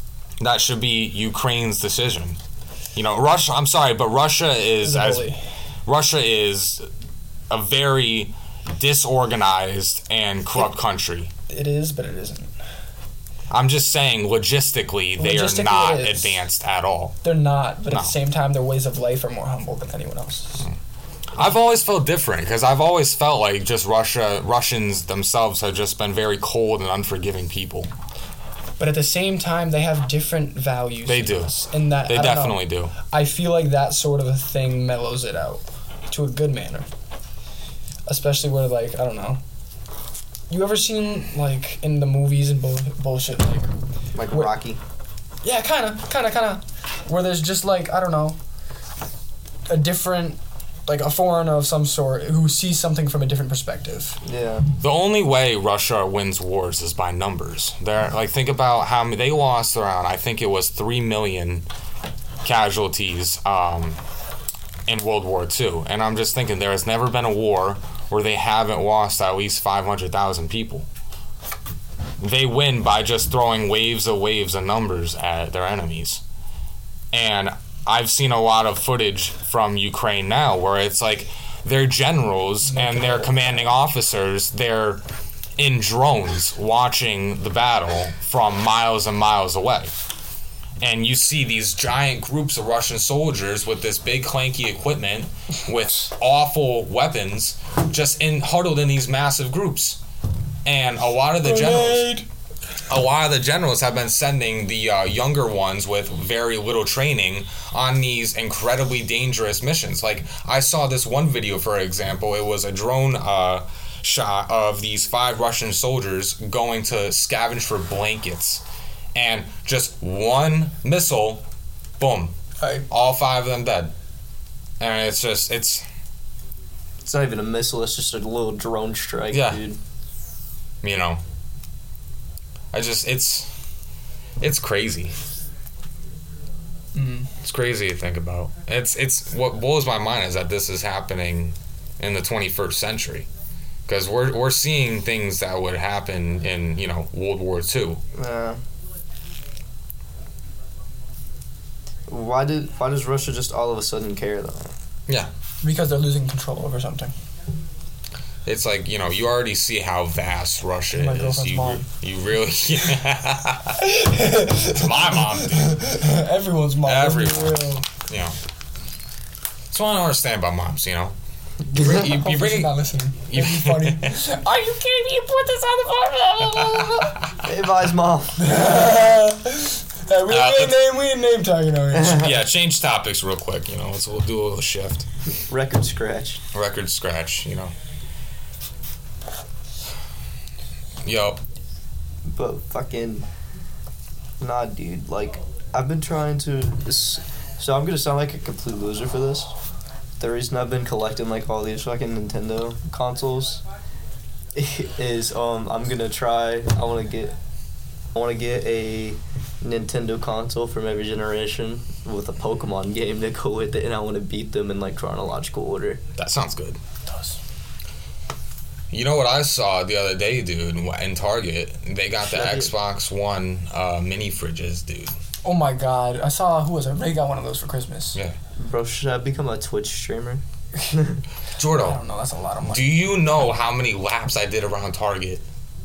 That should be Ukraine's decision. You know, Russia, I'm sorry, but Russia is as Russia is a very disorganized and corrupt country. It is, but it isn't. I'm just saying, logistically, they Logistically, are not it is. advanced at all. They're not, but No. Mm. at the same time, their ways of life are more humble than anyone else's. I've always felt different because I've always felt like just Russia, Russians themselves have just been very cold and unforgiving people. But at the same time, they have different values. They than do. us, And that They I don't know. definitely do. I feel like that sort of a thing mellows it out to a good manner. Especially where, like, I don't know. You ever seen, like, in the movies and bull- bullshit, like, Like Wait. Rocky. yeah, kind of, kind of, kind of, where there's just, like, I don't know, a different, like, a foreigner of some sort who sees something from a different perspective. Yeah. The only way Russia wins wars is by numbers. They're like think about how many, they lost around. I think it was three million casualties um, in World War II, and I'm just thinking there has never been a war where they haven't lost at least five hundred thousand people. They win by just throwing waves of waves of numbers at their enemies, and I've seen a lot of footage from Ukraine now where it's like their generals and their commanding officers, they're in drones watching the battle from miles and miles away. And you see these giant groups of Russian soldiers with this big clanky equipment with awful weapons just in huddled in these massive groups. And a lot of the generals a lot of the generals have been sending the uh, younger ones with very little training on these incredibly dangerous missions. Like I saw this one video, for example, it was a drone uh, shot of these five Russian soldiers going to scavenge for blankets, and just one missile, boom, Right. all five of them dead. And it's just it's It's not even a missile, it's just a little drone strike, Yeah. dude. you know, I just it's it's crazy. Mm-hmm. It's crazy to think about. It's it's what blows my mind is that this is happening in the 21st century. Because we're, we're seeing things that would happen in, you know, World War II. Uh, why did why does Russia just all of a sudden care though? because they're losing control over something. It's like, you know, you already see how vast Russia My is. girlfriend's You, mom. you really. it's my mom, dude. Everyone's mom. let's be Everyone. real. you know. So I don't understand about moms, you know. You bring, you, Hopefully you she's bring, not listening. you- That'd be funny. Are you kidding me? You put this on the phone? Hey, Vi's mom. hey, we Uh, ain't name. We ain't name tagging on here. yeah, change topics real quick, you know. Let's we'll do a little shift. Record scratch. Record scratch, you know. Yo, But fucking, nah, dude. Like, I've been trying to. s- So I'm gonna sound like a complete loser for this. The reason I've been collecting like all these fucking Nintendo consoles is um I'm gonna try. I wanna get. I wanna get a Nintendo console from every generation with a Pokemon game to go with it, and I wanna beat them in like chronological order. that sounds good. You know what I saw the other day, dude, in Target? They got the Shit. Xbox One uh, mini fridges, dude. Oh my god! I saw who was it? Ray got one of those for Christmas. Bro, should I become a Twitch streamer? I Jordo, don't know. That's a lot of money. do you know how many laps I did around Target